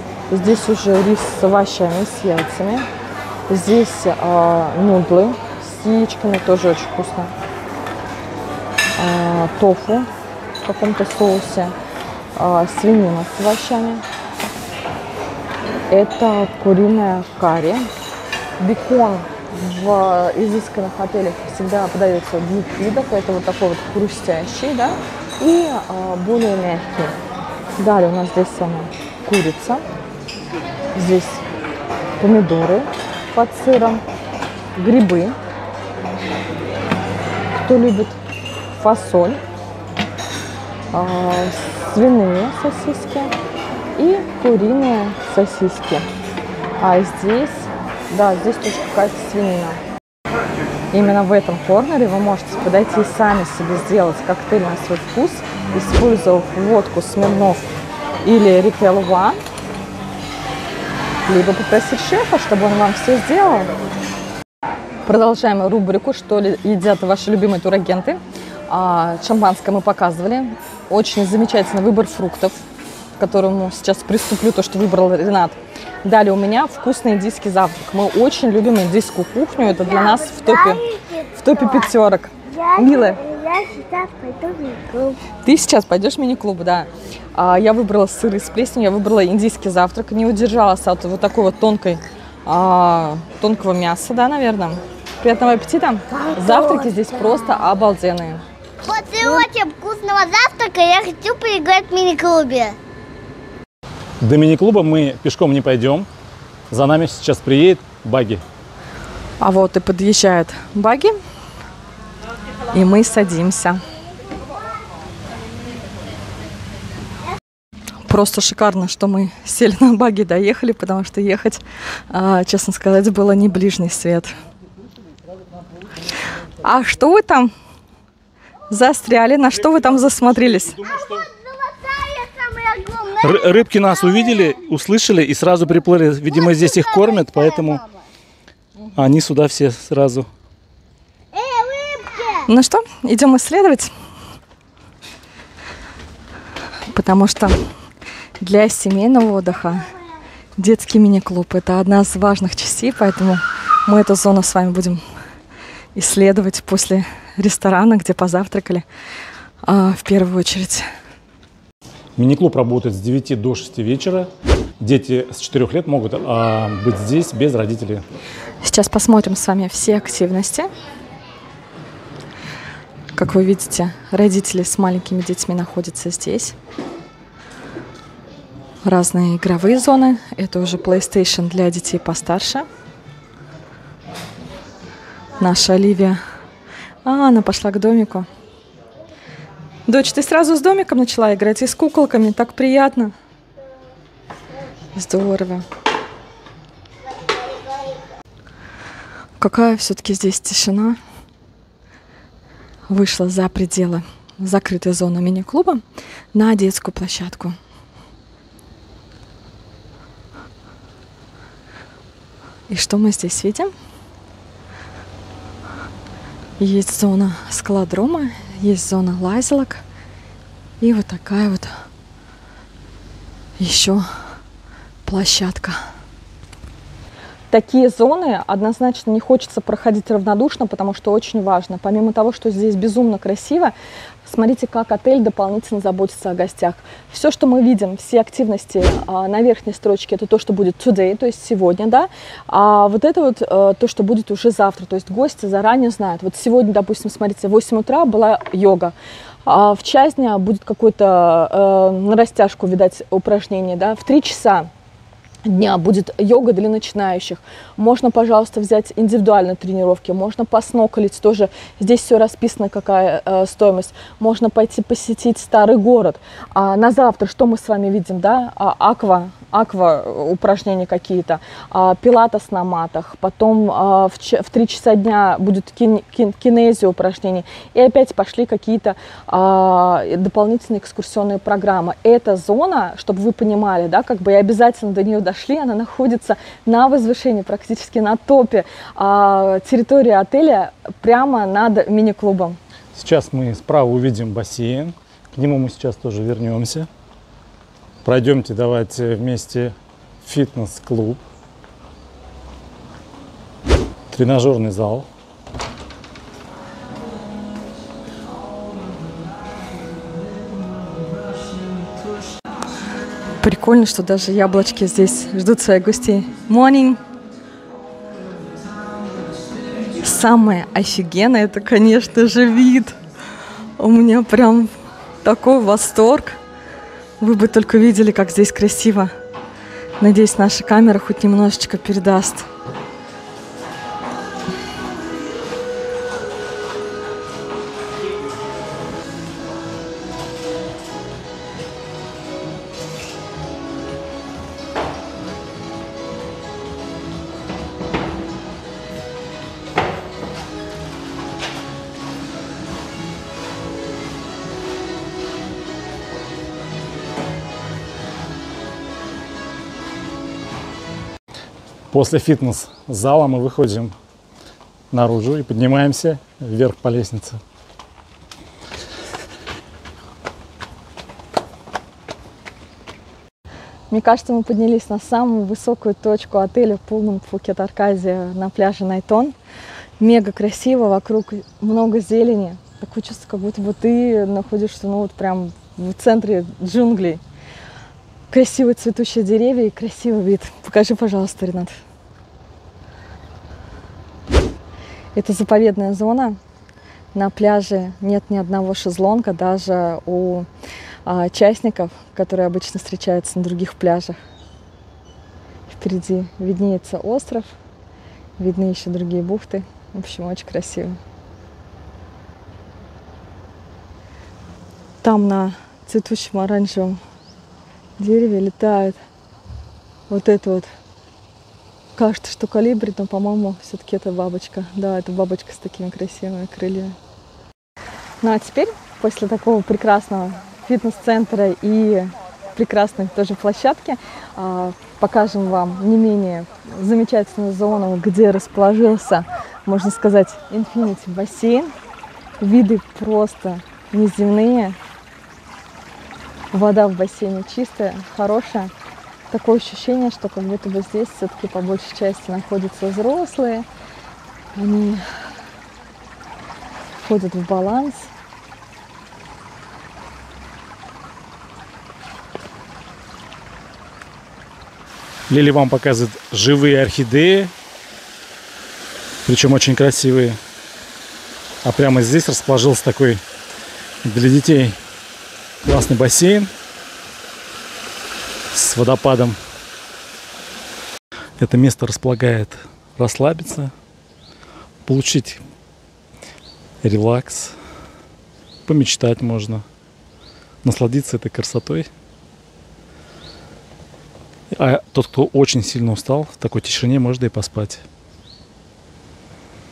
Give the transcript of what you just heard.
Здесь уже рис с овощами, с яйцами. Здесь э, нудлы с яичками, тоже очень вкусно. Э, тофу в каком-то соусе. Э, свинина с овощами. Это куриная карри. Бекон в изысканных отелях всегда подается двух видов. Это вот такой вот хрустящий, да, и э, более мягкий. Далее у нас здесь с вами курица. Здесь помидоры под сыром, грибы. Кто любит фасоль, э, свиные сосиски и куриные сосиски. А здесь, да, здесь тоже какая-то свинина. Именно в этом корнере вы можете подойти и сами себе сделать коктейль на свой вкус, использовав водку Смирнов или Рикел One, либо попросить шефа, чтобы он вам все сделал. Продолжаем рубрику «Что едят ваши любимые турагенты?». А, шампанское мы показывали. Очень замечательный выбор фруктов – которому сейчас приступлю, то, что выбрал Ренат. Далее у меня вкусный индийский завтрак. Мы очень любим индийскую кухню. Это для нас в топе, в топе пятерок. Милая. Я сейчас пойду в мини-клуб. Ты сейчас пойдешь в мини-клуб, да. А, я выбрала сыр из плесени, я выбрала индийский завтрак. Не удержалась от вот такой вот тонкой, а, тонкого мяса, да, наверное. Приятного аппетита. Завтраки здесь просто обалденные. После очень вкусного завтрака я хочу поиграть в мини-клубе. До мини-клуба мы пешком не пойдем. За нами сейчас приедет баги. А вот и подъезжает баги, и мы садимся. Просто шикарно, что мы сели на баги, доехали, потому что ехать, а, честно сказать, было не ближний свет. А что вы там застряли? На что вы там засмотрелись? Р- рыбки нас увидели, услышали и сразу приплыли. Видимо, здесь их кормят, поэтому они сюда все сразу. Рыбки! Ну что, идем исследовать? Потому что для семейного отдыха детский мини-клуб – это одна из важных частей, поэтому мы эту зону с вами будем исследовать после ресторана, где позавтракали а, в первую очередь. Мини-клуб работает с 9 до 6 вечера. Дети с 4 лет могут а, быть здесь без родителей. Сейчас посмотрим с вами все активности. Как вы видите, родители с маленькими детьми находятся здесь. Разные игровые зоны. Это уже PlayStation для детей постарше. Наша Оливия. А, она пошла к домику. Дочь, ты сразу с домиком начала играть и с куколками. Так приятно. Здорово. Какая все-таки здесь тишина. Вышла за пределы закрытой зоны мини-клуба на детскую площадку. И что мы здесь видим? Есть зона складрома, есть зона лазилок. И вот такая вот еще площадка. Такие зоны однозначно не хочется проходить равнодушно, потому что очень важно. Помимо того, что здесь безумно красиво, смотрите, как отель дополнительно заботится о гостях. Все, что мы видим, все активности а, на верхней строчке, это то, что будет today, то есть сегодня, да. А вот это вот а, то, что будет уже завтра. То есть гости заранее знают. Вот сегодня, допустим, смотрите, в 8 утра была йога. А в час дня будет какое-то э, на растяжку, видать, упражнение, да, в 3 часа дня будет йога для начинающих. Можно, пожалуйста, взять индивидуальные тренировки, можно посноколить тоже. Здесь все расписано, какая э, стоимость. Можно пойти посетить старый город. А на завтра что мы с вами видим, да? А, аква, аква упражнения какие-то, а, пилатес на матах, потом а, в, в 3 часа дня будет кин, кин, кинезия упражнений, и опять пошли какие-то а, дополнительные экскурсионные программы. Эта зона, чтобы вы понимали, да, как бы и обязательно до нее дошли, она находится на возвышении, практически на топе а, территории отеля, прямо над мини-клубом. Сейчас мы справа увидим бассейн, к нему мы сейчас тоже вернемся. Пройдемте, давайте вместе фитнес-клуб, тренажерный зал. Прикольно, что даже яблочки здесь ждут своих гостей. Morning! Самое офигенное, это, конечно же, вид. У меня прям такой восторг. Вы бы только видели, как здесь красиво. Надеюсь, наша камера хоть немножечко передаст. После фитнес-зала мы выходим наружу и поднимаемся вверх по лестнице. Мне кажется, мы поднялись на самую высокую точку отеля Пулман Пхукет Арказия на пляже Найтон. Мега красиво, вокруг много зелени. Такое чувство, как будто бы ты находишься ну, вот прям в центре джунглей. Красивые цветущие деревья и красивый вид. Покажи, пожалуйста, Ренат. Это заповедная зона. На пляже нет ни одного шезлонга, даже у а, частников, которые обычно встречаются на других пляжах. Впереди виднеется остров, видны еще другие бухты. В общем, очень красиво. Там на цветущем оранжевом дереве летает вот это вот. Кажется, что калибри, но, по-моему, все-таки это бабочка. Да, это бабочка с такими красивыми крыльями. Ну а теперь, после такого прекрасного фитнес-центра и прекрасной тоже площадки, а, покажем вам не менее замечательную зону, где расположился, можно сказать, Infinity бассейн. Виды просто неземные, Вода в бассейне чистая, хорошая. Такое ощущение, что как будто бы здесь все-таки по большей части находятся взрослые. Они входят в баланс. Лили вам показывает живые орхидеи, причем очень красивые. А прямо здесь расположился такой для детей Классный бассейн с водопадом. Это место располагает расслабиться, получить релакс, помечтать можно, насладиться этой красотой. А тот, кто очень сильно устал, в такой тишине можно и поспать.